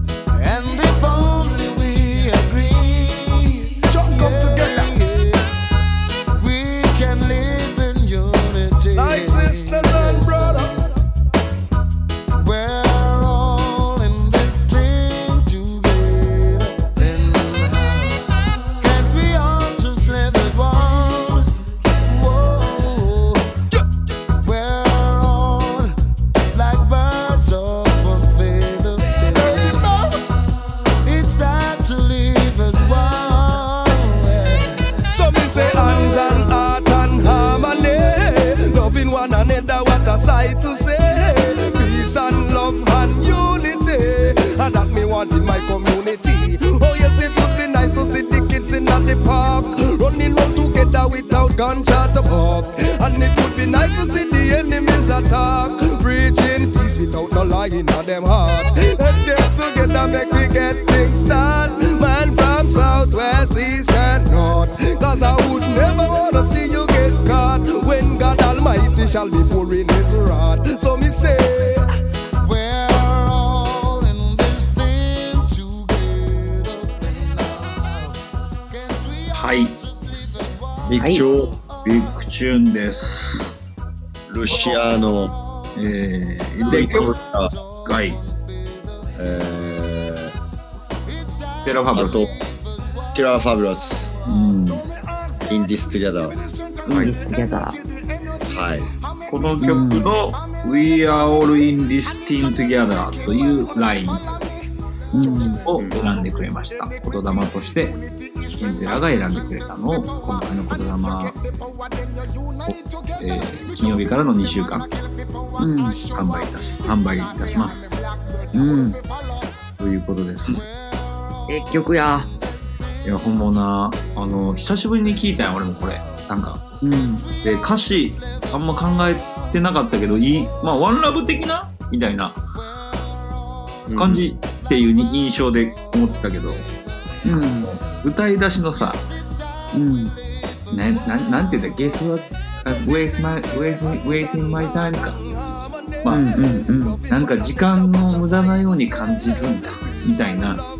And if only we agree, come together. We can live in unity. Like sisters and brothers. We're all in this thing together. Then how can't we all just live as one? Whoa. We're all like birds of one feather. It's time to live as one. So me say hands and heart and harmony Loving one another, what a sight to say Peace and love and unity And that me want in my community Oh yes, it would be nice to see the kids in at the park Running round together without gunshot to pop And it would be nice to see the enemies attack Preaching peace without no lying on them heart Let's get together, make we get things done Man from south, west, east and north Cause I would never wanna see you get caught When God Almighty shall be pouring his rod So me say We're all in this thing は together. いビはいッチョービッグチューンですルシアーノえー、で今で曲日がはいえーテラファブあルとティラー・ファブラスうんインディス・トゥギャダーいいです、トゥギャザー。はいこの曲の「We are all in this team together」というラインうん。を選んでくれました言霊としてエンペラーが選んでくれたのを今回の言霊を、えー金曜日からの2週う間ん。販売いたし販売いたしますうん。ということですえ、曲や。いや本物なあの久しぶりに聞いたんや俺もこれなんかうん。で歌詞あんま考えてなかったけどいいまあワンラブ的なみたいな感じっていうに印象で思ってたけど、うん。歌い出しのさうん。なななんていうんだっけ Guess what? I'm waste my, waste me- wasting my time かまあ、うん。うん。なんか時間の無駄なように感じるんだみたいな